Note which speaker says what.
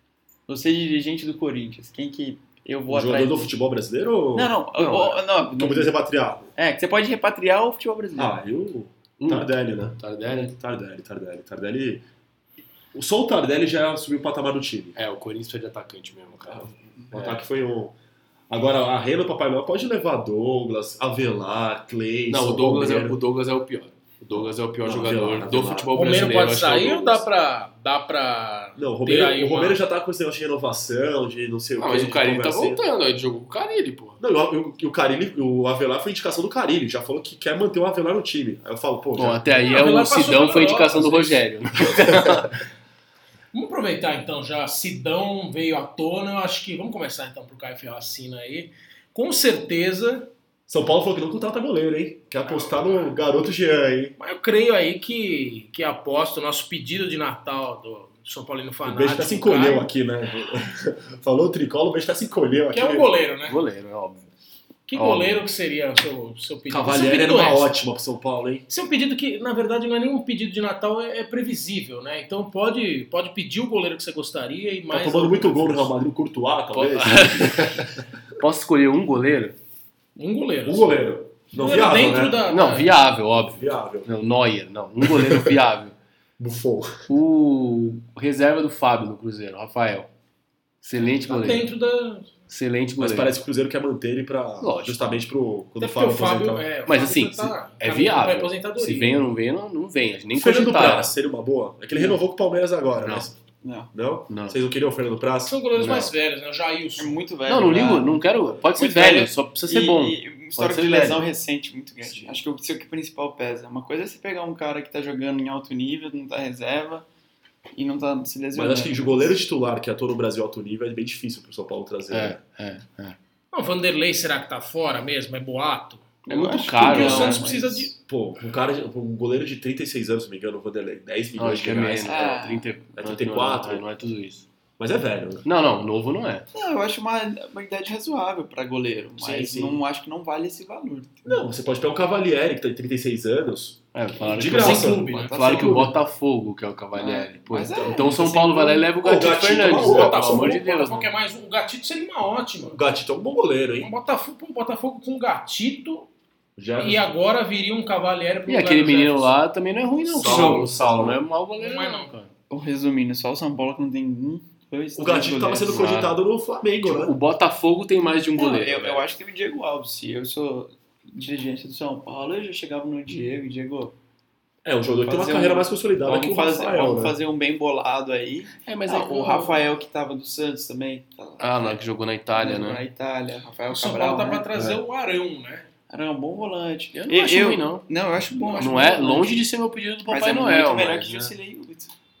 Speaker 1: Você dirigente do Corinthians, quem que eu vou
Speaker 2: O Um jogador
Speaker 1: atrás?
Speaker 2: do futebol brasileiro ou.
Speaker 1: Não, não, eu vou- não,
Speaker 2: Como diz repatriar?
Speaker 1: É, que você pode repatriar o futebol brasileiro.
Speaker 2: Ah, eu.
Speaker 3: Hum.
Speaker 2: Tardelli, né?
Speaker 3: Tardelli?
Speaker 2: Tardelli, Tardelli, Tardelli. O- Só o Tardelli já subiu o patamar do time.
Speaker 3: É, o Corinthians precisa de atacante mesmo, cara.
Speaker 2: O ataque foi um. Agora, a Rena Papai Noel pode levar Douglas, Avelar, Cleison.
Speaker 3: Não, o Douglas, é,
Speaker 2: Romero.
Speaker 3: o Douglas é o pior. O Douglas é o pior
Speaker 2: Não,
Speaker 3: jogador
Speaker 2: Avelar,
Speaker 3: do
Speaker 2: Avelar.
Speaker 4: O
Speaker 3: futebol
Speaker 4: Romero
Speaker 3: brasileiro.
Speaker 4: pode
Speaker 3: acho que é o
Speaker 4: sair ou
Speaker 3: Douglas.
Speaker 4: dá pra, dá pra
Speaker 2: Não, o
Speaker 4: ter
Speaker 2: Romero,
Speaker 4: aí
Speaker 2: o
Speaker 4: uma...
Speaker 2: Romero já tá com esse negócio de renovação, de não sei o
Speaker 3: Ah,
Speaker 2: que.
Speaker 3: mas o Carilli tá
Speaker 2: voltando.
Speaker 3: voltando, ele jogou com o Carilli, pô.
Speaker 2: Não, eu- eu- e o Carilli, o Avelar foi indicação do Carilli, já falou que quer manter o Avelar no time. Aí eu falo, pô,
Speaker 3: Bom,
Speaker 2: já,
Speaker 3: até aí
Speaker 4: Não,
Speaker 3: é
Speaker 4: Avelar
Speaker 3: o
Speaker 4: passou
Speaker 3: Sidão
Speaker 4: pela
Speaker 3: foi indicação do
Speaker 4: Europa,
Speaker 3: Rogério.
Speaker 4: Vamos aproveitar então já, Sidão veio à tona, eu acho que vamos começar então pro Caio Ferracina aí. Com certeza,
Speaker 2: São Paulo falou que não contrata goleiro, hein? Quer apostar no garoto Jean, hein?
Speaker 4: mas eu creio aí que, que aposto o nosso pedido de Natal do São Paulino
Speaker 2: O
Speaker 4: Fanático.
Speaker 2: beijo até se encolheu
Speaker 4: Caio,
Speaker 2: aqui, né? falou o tricolo, o beijo até se encolheu
Speaker 4: Que
Speaker 2: aqui.
Speaker 4: é um goleiro, né?
Speaker 3: Goleiro, é óbvio.
Speaker 4: Que
Speaker 3: Óbvio.
Speaker 4: goleiro que seria o seu, seu pedido? seu
Speaker 2: Cavalieri
Speaker 4: pedido
Speaker 2: era uma
Speaker 4: extra.
Speaker 2: ótima pro São Paulo, hein?
Speaker 4: Isso é um pedido que, na verdade, não é nenhum pedido de Natal, é, é previsível, né? Então pode, pode pedir o goleiro que você gostaria e mais.
Speaker 2: Tá tomando muito gol no Real Madrid, o Courtois, talvez.
Speaker 3: Posso escolher um goleiro?
Speaker 4: Um goleiro.
Speaker 2: Um goleiro. Não,
Speaker 4: Goleiro
Speaker 2: viável,
Speaker 4: dentro
Speaker 2: né?
Speaker 4: da. tá
Speaker 3: Não,
Speaker 4: da-
Speaker 3: viável, óbvio.
Speaker 2: Viável.
Speaker 3: Não, Neuer, não. Um goleiro viável.
Speaker 2: Buffon.
Speaker 3: O reserva do Fábio no Cruzeiro, Rafael. Excelente
Speaker 4: tá
Speaker 3: goleiro.
Speaker 4: dentro da.
Speaker 3: Excelente
Speaker 2: Mas
Speaker 3: goleiro.
Speaker 2: parece que o Cruzeiro quer manter ele pra,
Speaker 3: Lógico.
Speaker 2: justamente pro... Quando
Speaker 4: Até
Speaker 2: o
Speaker 4: porque
Speaker 2: Fábio
Speaker 4: o Fábio.
Speaker 2: aposentar.
Speaker 4: É, o
Speaker 3: Mas
Speaker 4: Fábio já
Speaker 3: assim,
Speaker 4: tá
Speaker 3: é
Speaker 4: caminhando pra
Speaker 3: viável.
Speaker 4: aposentadoria.
Speaker 3: Se vem ou não vem, não, não vem. A gente nem
Speaker 2: Fernando
Speaker 3: cogitaram.
Speaker 2: Praz seria uma boa. É que ele renovou com o Palmeiras agora,
Speaker 3: Não.
Speaker 2: mas...
Speaker 1: Não.
Speaker 2: Não?
Speaker 3: Não.
Speaker 2: Vocês não queriam o Fernando Praz?
Speaker 4: São goleiros
Speaker 3: Não.
Speaker 4: mais velhos, né? O
Speaker 1: É
Speaker 4: Jailson.
Speaker 1: muito velho.
Speaker 3: Não, não
Speaker 1: né?
Speaker 3: ligo, não quero. Pode ser
Speaker 1: Muito
Speaker 3: velho,
Speaker 1: velho.
Speaker 3: só precisa ser
Speaker 1: E-
Speaker 3: bom.
Speaker 1: e histórico
Speaker 3: ser
Speaker 1: de
Speaker 3: velho.
Speaker 1: lesão recente muito grande.
Speaker 3: Sim.
Speaker 1: Acho que o isso é o que principal pesa. Uma coisa é você pegar um cara que tá jogando em alto nível, não tá reserva e não tá se
Speaker 2: Mas
Speaker 1: lesionando.
Speaker 4: né?
Speaker 2: acho que de goleiro titular que atua no Brasil alto nível é bem difícil pro São Paulo trazer. né?
Speaker 1: é, é.
Speaker 4: Não, Vanderlei, será que tá fora mesmo? É boato?
Speaker 1: Eu
Speaker 3: muito
Speaker 1: acho que
Speaker 3: caro, né?
Speaker 4: Porque
Speaker 3: não,
Speaker 4: o Santos
Speaker 1: mas-
Speaker 4: precisa de.
Speaker 2: Pô, um cara, de- um goleiro de 36 anos, se não me engano, o Vanderlei,
Speaker 3: Não,
Speaker 2: 10 milhões
Speaker 3: acho que
Speaker 2: de
Speaker 3: é
Speaker 2: reais.
Speaker 3: menos.
Speaker 1: Ah.
Speaker 3: É, 30, não é-
Speaker 2: 34.
Speaker 3: Não é, não é tudo isso.
Speaker 2: Mas é velho, né?
Speaker 3: Não, não, novo não é.
Speaker 1: Não, eu acho uma, uma idade razoável pra goleiro, mas
Speaker 2: Sim, sim.
Speaker 1: não acho que não vale esse valor.
Speaker 2: Não, você pode pegar um Cavalieri que tem 36 anos.
Speaker 3: É, falaram
Speaker 2: De
Speaker 3: que,
Speaker 2: graça.
Speaker 3: o-
Speaker 4: clube, né?
Speaker 3: falaram que o
Speaker 2: Sem clube.
Speaker 3: Botafogo, que é o Cavalieri. Pô,
Speaker 1: mas
Speaker 3: então,
Speaker 1: é,
Speaker 3: então o São
Speaker 1: sem
Speaker 3: Paulo vai lá e
Speaker 1: clube.
Speaker 3: leva o
Speaker 2: Pô, o
Speaker 3: Gatito
Speaker 2: Gatito,
Speaker 3: Fernandes,
Speaker 2: o
Speaker 3: né? pelo
Speaker 2: Botafogo,
Speaker 3: amor de
Speaker 4: o
Speaker 3: Deus.
Speaker 4: Botafogo é mais um. O Gatito seria uma ótima.
Speaker 2: O Gatito é um bom goleiro, hein?
Speaker 4: Um Botafogo, um Botafogo com Gatito
Speaker 2: Já
Speaker 4: e agora viria um Cavalieri pro
Speaker 3: E
Speaker 4: lugar
Speaker 3: aquele
Speaker 4: do
Speaker 3: menino
Speaker 4: Jefferson.
Speaker 3: lá também não é ruim, não.
Speaker 2: Saulo,
Speaker 3: Saulo, Saulo
Speaker 2: Saulo.
Speaker 3: não é mau goleiro,
Speaker 4: Não é,
Speaker 3: não,
Speaker 4: não.
Speaker 3: cara.
Speaker 1: Resumindo, só o São Paulo que não tem um, dois,
Speaker 2: o
Speaker 1: três
Speaker 2: Gatito tava
Speaker 1: goleiros.
Speaker 2: sendo cogitado no Flamengo,
Speaker 3: Tipo,
Speaker 2: né?
Speaker 3: o Botafogo tem mais de um
Speaker 1: Não,
Speaker 3: goleiro.
Speaker 1: eu, eu acho que o Diego Alves, se eu sou dirigente do São Paulo, eu já chegava no Diego e Diego,
Speaker 2: É, um jogador que tem uma
Speaker 1: Fazer
Speaker 2: carreira
Speaker 1: um-
Speaker 2: mais consolidada que o
Speaker 1: vamos, fazer,
Speaker 2: Rafael,
Speaker 1: vamos
Speaker 2: né?
Speaker 1: fazer um bem bolado aí.
Speaker 3: É, mas
Speaker 1: Ah,
Speaker 3: é que
Speaker 1: o Rafael que tava do Santos também. tá lá.
Speaker 3: Ah, não, que jogou na Itália,
Speaker 1: Jogou Na
Speaker 3: né?
Speaker 1: Itália, Rafael
Speaker 4: O São
Speaker 1: Cabral.
Speaker 4: Paulo tá
Speaker 1: né?
Speaker 4: pra
Speaker 2: É.
Speaker 4: trazer o Arão, né?
Speaker 1: Era um bom volante.
Speaker 3: Eu não acho ruim, não.
Speaker 1: Não, eu acho bom. eu acho
Speaker 3: Não
Speaker 1: bom
Speaker 3: é
Speaker 1: volante.
Speaker 3: longe de ser meu pedido do
Speaker 1: Mas
Speaker 3: Papai
Speaker 1: é
Speaker 3: Noel.
Speaker 1: Muito melhor
Speaker 3: mas,
Speaker 1: que
Speaker 3: né?
Speaker 1: Jusilei Hudson.